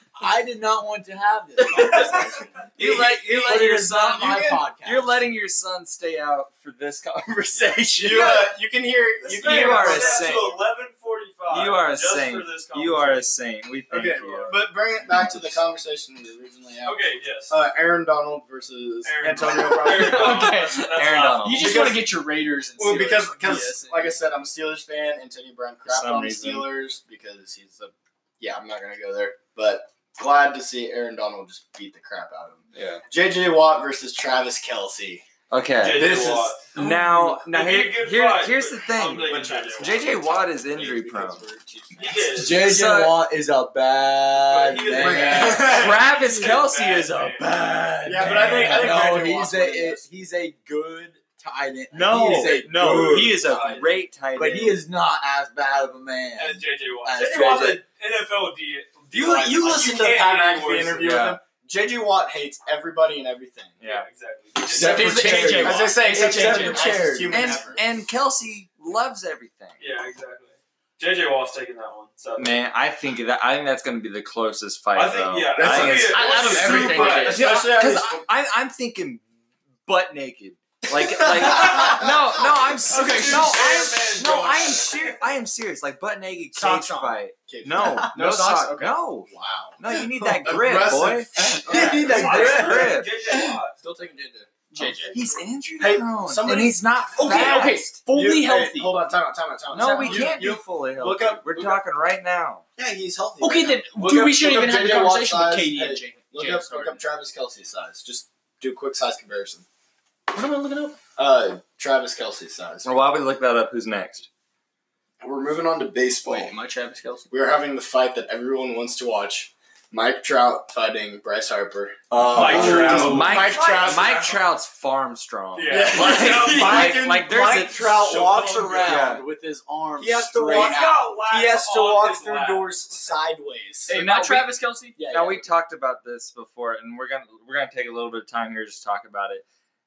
I did not want to have this. conversation. You let you But let it your is son. not my you- podcast. You're letting your son stay out for this conversation. You uh, you can hear you This can man hear You are got a set saint. to eleven forty-five. five. You are a just saint. For this You are a saint. We thank Okay, you. but bring it back to the conversation we originally had. Okay, yes. Uh, Aaron Donald versus Aaron Antonio Donald. Brown. Aaron Donald. Okay. That's- that's Aaron not- Donald. You just Because- want to get your Raiders and Well, Steelers because BS because in. like I said, I'm a Steelers fan, and Teddy Brown crapped some on the reason. Steelers because he's a. Yeah, I'm not gonna go there, but glad to see Aaron Donald just beat the crap out of him. Yeah. JJ Watt versus Travis Kelsey. Okay. JJ This is- Watt. Now, now It'd be here, a good here, fight, here's but the I'm thing. taking But Travis JJ Watt. JJ Watt is injury prone. Because we're Chiefs He fans. is. JJ So- Watt is a bad But he is man. Travis He's a Kelsey bad is a man. bad. Yeah, but I think- I man. think no, JJ Watt's he's winning a this. he's a good tight end. no, he is a no, good he is a tight end. great tight end. but he is not as bad of a man. As JJ Watt. As JJ Watt's JJ. an NFL D. You- lineman. you Like, listen to the can't Pat get any McAfee worse than interview Yeah. that. JJ Watt hates everybody and everything. Yeah. exactly. Except for Charity. JJ Watt. As I say, except, Except JJ, for nicest Charity. human and ever. and Kelsey loves everything. Yeah, exactly. JJ Watt's taking that one. So Man, I think that I think that's going to be the closest fight. I think though. yeah, That's I gonna think be it's- a- I- out of super- everything it is. Yeah, Especially at because least- I, I, I'm thinking butt naked. Like, like no, no, I'm serious. Okay, no, dude, I'm, Sandman's no, going. I am serious. I am serious. Like butt naked cage Socks on. fight. Okay. No, no, No socks? sock- Okay. No, Wow. no, you need that grip, boy. Aggressive. You need that That's grip. grip. JJ Watt. Still taking JJ. JJ. Oh, He's injured. Hey, prone, somebody- and he's not Okay, fast. okay, fully You- hey, healthy. hold on, time out, time out, time out. No, time we out. can't You, be fully healthy. look up- We're look talking right now. Yeah, he's healthy. okay, right then Look dude, up- we shouldn't look even up have a JJ Watt's conversation with size. Katie Hey, and Jay. look Jay, up, sorry. look up Travis Kelsey's size. Just do a quick size comparison. What am I looking up? Uh, Travis Kelsey's size. So while we look that up, who's next? We're moving on to baseball. Wait, am I Travis Kelsey? We're having the fight that everyone wants to watch. Mike Trout fighting Bryce Harper. now. Mike Uh, Trout. Mike, Mike Trout. Mike Trout's farm strong. Yeah. Like, Yeah. like- Mike- like, there's Mike a- Trout Show walks hunger. around Yeah. with his arms. He has to straight walk- out. He has to walk through doors sideways. Hey, So now not we- Travis Kelsey? Yeah, now yeah. we talked about this before, and we're gonna we're gonna take a little bit of time here just to talk about it.